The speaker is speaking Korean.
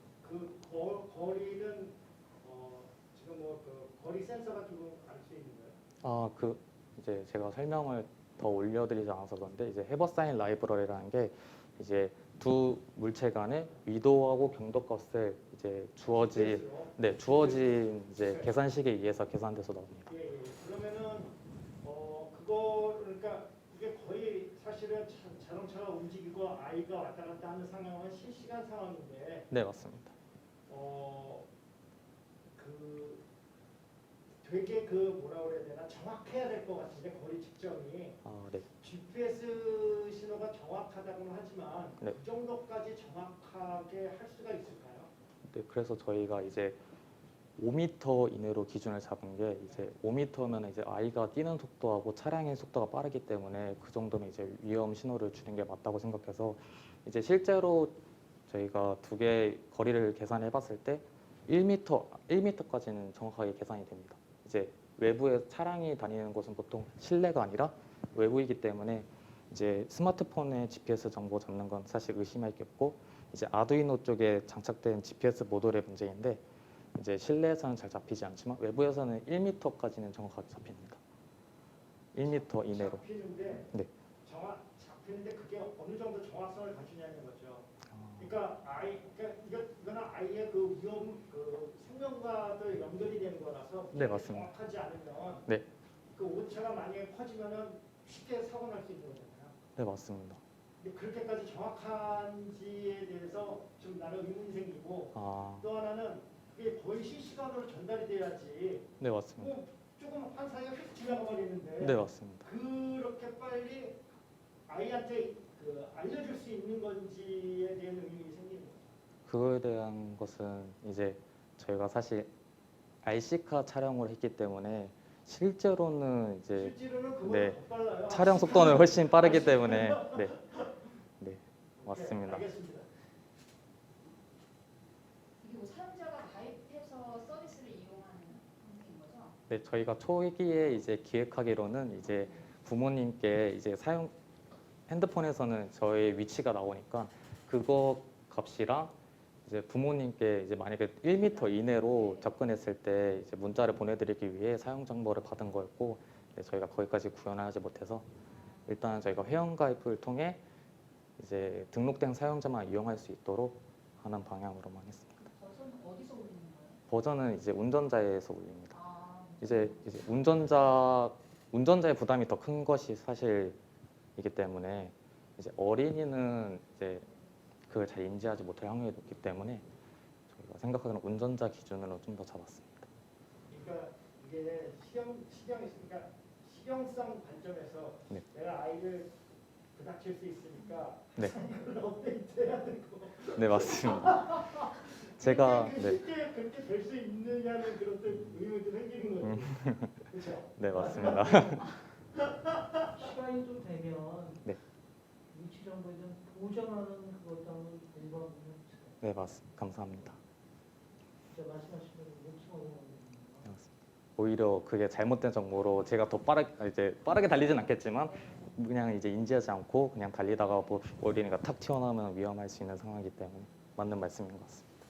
그 거, 거리는 어, 지금 뭐그 거리 센서 같은 거 알 수 있는 거예요? 아, 그 이제 제가 설명을 더 올려드리지 않아서 그런데 이제 해버사인 라이브러리라는 게 이제 두 물체 간의 위도하고 경도 값을 이제 주어진? 네 주어진 이제 계산식에 의해서 계산돼서 나옵니다. 예, 예. 그거 그러니까 이게 거의 사실은 차, 자동차가 움직이고 아이가 왔다 갔다 하는 상황은 실시간 상황인데 네 맞습니다. 어, 그 되게 그 뭐라 그래야 되나 정확해야 될 것 같은데 거리 측정이 아, 네. GPS 신호가 정확하다고는 하지만 네. 그 정도까지 정확하게 할 수가 있을까요? 네, 그래서 저희가 이제 5m 이내로 기준을 잡은 게 이제 5m면 이제 아이가 뛰는 속도하고 차량의 속도가 빠르기 때문에 그 정도면 이제 위험 신호를 주는 게 맞다고 생각해서 이제 실제로 저희가 두 개 거리를 계산해 봤을 때 1m 1m까지는 정확하게 계산이 됩니다. 이제 외부에 차량이 다니는 곳은 보통 실내가 아니라 외부이기 때문에 이제 스마트폰에 GPS 정보 잡는 건 사실 의심할 게 없고 이제 아두이노 쪽에 장착된 GPS 모듈의 문제인데 이제 실내에서는 잘 잡히지 않지만 외부에서는 1m까지는 정확하게 잡힙니다. 1m 이내로. 잡히는데 네. 정확 잡히는데 그게 어느 정도 정확성을 갖추냐는 거죠. 아, 그러니까 아이 그러니까 이거 이거는 아이의 그 위험 그 생명과도 연결이 되는 거라서 네, 맞습니다. 정확하지 않으면 네. 그 오차가 만약에 커지면은 쉽게 사고 날 수 있는 거잖아요. 네 맞습니다. 근데 그렇게까지 정확한지에 대해서 좀 나는 의문이 생기고 아, 또 하나는 이게 거의 실시간으로 전달이 돼야지 네 맞습니다. 뭐 조금 한 사이가 휙 지나가 버리는데 네 맞습니다. 그렇게 빨리 아이한테 그 알려줄 수 있는 건지에 대한 의문이 생기는 거죠. 그거에 대한 것은 이제 저희가 사실 RC카 촬영을 했기 때문에 실제로는 이제 실제로는 그거 네. 더 빨라요. 촬영 속도는 훨씬 빠르기 때문에 네, 네 맞습니다. 네, 알겠습니다. 이게 뭐 사용자가 가입해서 서비스를 이용하는 형태인 거죠? 네 저희가 초기에 이제 기획하기로는 이제 부모님께 이제 사용 핸드폰에서는 저의 위치가 나오니까 그거 값이랑 이제 부모님께 이제 만약에 1m 이내로 접근했을 때 이제 문자를 보내드리기 위해 사용 정보를 받은 거였고 네, 저희가 거기까지 구현하지 못해서 일단 저희가 회원 가입을 통해 이제 등록된 사용자만 이용할 수 있도록 하는 방향으로만 했습니다. 버전 어디서 올리는 거예요? 버전은 이제 운전자에서 올립니다. 아, 이제 이제 운전자 운전자의 부담이 더 큰 것이 사실이기 때문에 이제 어린이는 이제 그걸 잘 인지하지 못할 확률이 높기 때문에 저희가 생각하기는 운전자 기준으로 좀 더 잡았습니다. 그러니까 이게 실용 실용 그러니까 실용성 관점에서 네. 내가 아이를 부닥칠 수 있으니까 네. 업데이트해야 되고 네 맞습니다. 제가 네, 실제 그렇게 될 수 있느냐는 그런 또 의문이 좀 생기는 거죠. 음. 그렇죠. 네 맞습니다. 시간이 좀 되면 네. 위치 정보에 대한 보정하는 그것 한번 공부하면 좋겠어요. 네 맞습니다. 감사합니다. 진짜 말씀하신 대로 목숨하고 만드는 네, 맞습니다. 오히려 그게 잘못된 정보로 제가 더 빠르게 아, 이제 빠르게 달리진 않겠지만 그냥 이제 인지하지 않고 그냥 달리다가 뭐 어린이가 탁 튀어나오면 위험할 수 있는 상황이기 때문에 맞는 말씀인 것 같습니다.